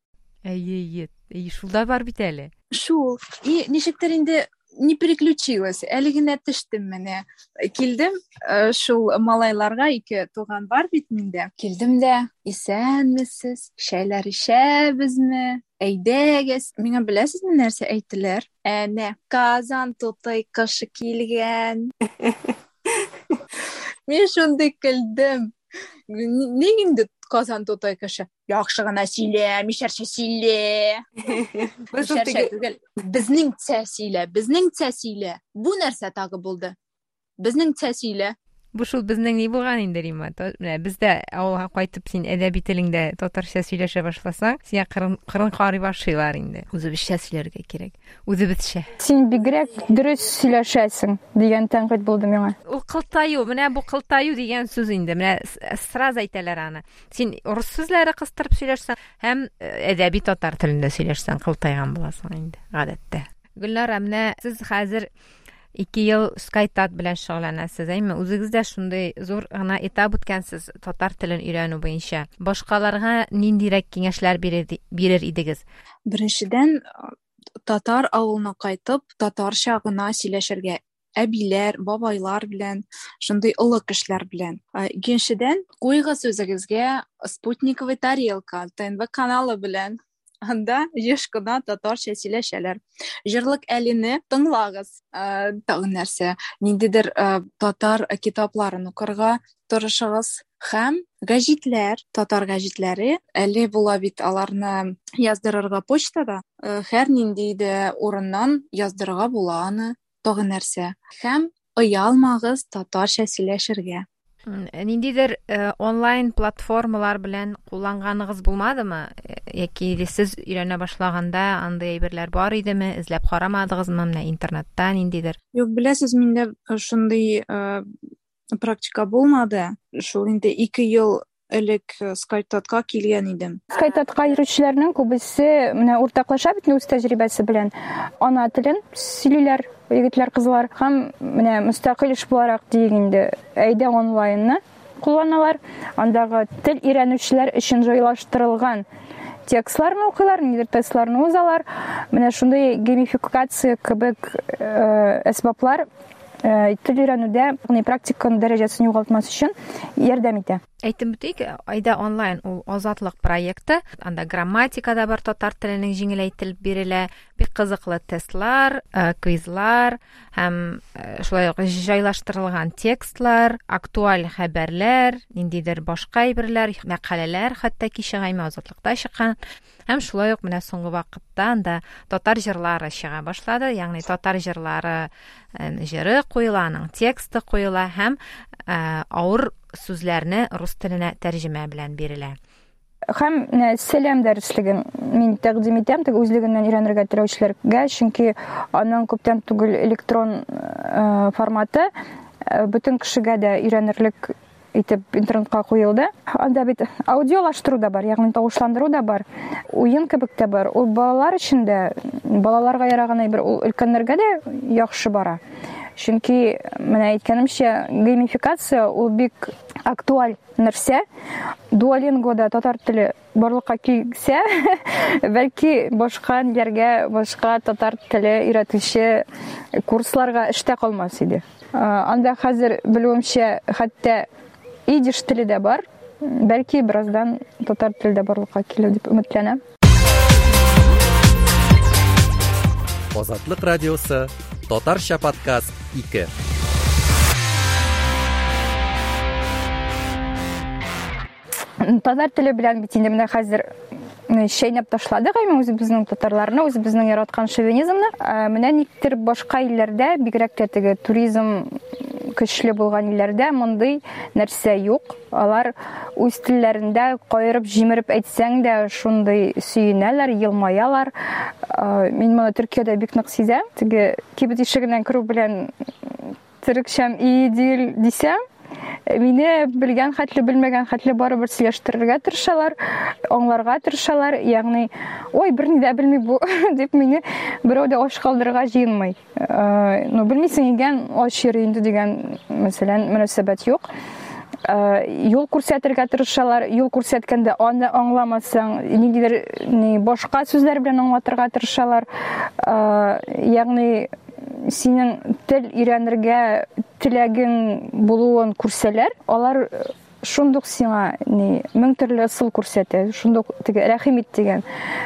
әйе әйе әйе шулда бар бит әле шул. И ничектер инде не переключилась. Әле генә төштем менә килдем шул малайларга ике туган бар бит миндә. Килдем дә исәнмесез? Чәйләр эчәбезме? Әйдәгез! Миңа беләсезме нәрсә әйттеләр әнә казан тутай кышы килгән мин шундый көлдем. Ник инде казан тутай кеше яхшы гына сөйлә мишәрчә сөйлә мишәрчә түгел. Безнеңчә сөйлә безнеңчә сөйлә бу нәрсә тагы булды? Безнеңчә сөйлә бу шул безнең ни булган инде рима менә бездә авылга кайтып син әдәби телеңдә татарча сөйләшә башласаң сиңа кырын кырын карый башлыйлар инде. Үзебезчә сөйләргә кирәк. Үзебезчә. Син бигрәк дөрес сөйләшәсең дигән тәнкыйть булды миңа. Ул кылтаю менә бу кылтаю дигән сүз инде. Менә сразу әйтәләр аны. Син урыс сүзләре кыстырып сөйләшсәң һәм әдәби татар телендә сөйләшсәң кылтайган буласың инде гадәттә. Гөлнара менә сез хәзер ике ел скайтат белән шөгыльләнәсез әйме үзегез дә шундый зур гына этап үткәнсез татар телен өйрәнү буенча башкаларга ниндирәк киңәшләр бирер идегез беренчедән татар авылына кайтып татарча гына сөйләшергә әбиләр бабайлар белән шундый олы кешеләр белән икенчедән куйгыз үзегезгә спутниковый тарелка тнв каналы белән анда еш кына татарча сөйләшәләр җырлык әлине тыңлагыз тагын нәрсә ниндидер татар китапларын укырга тырышыгыз һәм гәҗитләр татар гәҗитләре әле була бит аларны яздырырга почтада. Һәр нинди дә урыннан яздырырга була аны тагын нәрсә һәм оялмагыз татарча сөйләшергә ниндидер онлайн платформалар белән кулланганыгыз булмадымы? Яки сез өйрәнә башлаганда андай әйберләр бар идеме? Эзләп карамадыгызмы? Менә интернетта ниндидер. Юк беләсез миндә шундый практика булмады. Шул инде ике ел элек скайтатка килгән идем. Скайтатка йөрүчеләрнең күбесе менә уртаклаша бит үз тәҗрибәсе ана телен сөйлиләр егетләр кызлар һәм менә мөстәкыйль эш буларак диек инде. Әйдә онлайнны кулланалар. Андагы тел өйрәнүчеләр өчен җайлаштырылган текстларны укыйлар нидер тестларны узалар. Менә шундый геймификация кебек әсбаплар тел өйрәнүдә практиканың дәрәҗәсен югалтмас өчен ярдәм итә. Әйтеп үтик айда онлайн ул азатлык проекты. Анда грамматика да бар татар теленең җиңеләйтелеп бирелә. Бик кызыклы тестлар квизлар һәм шулай ук җайлаштырылган текстлар актуаль хәбәрләр ниндидер башка әйберләр мәкаләләр хәтта кичегайме азатлыкта чыккан. Һәм шулай ук менә соңгы вакытта анда татар җырлары чыга башлады. Ягъни татар җырлары җыры куела аның тексты куела һәм авыр сүзләрне рус теленә тәрҗемә белән бирелә. Һәм сәлам дәреслеген мин тәкъдим итәм теге үзлегеннән өйрәнергә теләүчеләргә чөнки аның күптән түгел электрон форматы бөтен кешегә дә өйрәнерлек итеп интернетка куелды анда бит аудиолаштыру да бар ягъни тавышландыру да бар уен кебек тә бар. Ул балалар өчен дә балаларга яраган әйбер ул өлкәннәргә дә яхшы бара. Чөнки менә әйткәнемчә геймификация ул бик актуаль нәрсә дуалингода татар теле барлыкка килсә бәлки башка ниләргә башка татар теле өйрәтүче курсларга эштә калмас иде анда хәзер белүемчә хәтта идиш теле дә бар бәлки бераздан татар барлыкка килер дип өметләнәм азатлык радиосы татарча подкаст 2 татар теле белән бит инде менә хәзер чәйнәп ташладык әйме үзебезнең татарларны үзебезнең яраткан шовинизмны. Менә никтер башка илләрдә бигрәк тә теге туризм көчле булган илләрдә мондый нәрсә юк. Алар үз телләрендә кайырып җимереп әйтсәң дә шундый сөенәләр елмаялар. Мин моны төркиядә бик нык сизәм теге кибет ишегеннән керү белән терекчәм идил дисәм мине белгән хәтле белмәгән хәтле барыбер сөйләштерергә тырышалар аңларга тырышалар. Ягъни ой берни дә белми бу дип мине берәү дә аш калдырырга җыенмый. Ну белмисең икән аш йөри инде дигән мәсәлән мөнәсәбәт юк. Юл күрсәтергә тырышалар юл күрсәткәндә аны аңламасаң ниндидер башка сүзләр белән аңлатырга тырышалар. Ягъни синең тел өйрәнергә теләгең булуын күрсәләр алар шундук сиңа ни мең төрле ысул күрсәтә шундук теге рәхим ит дигән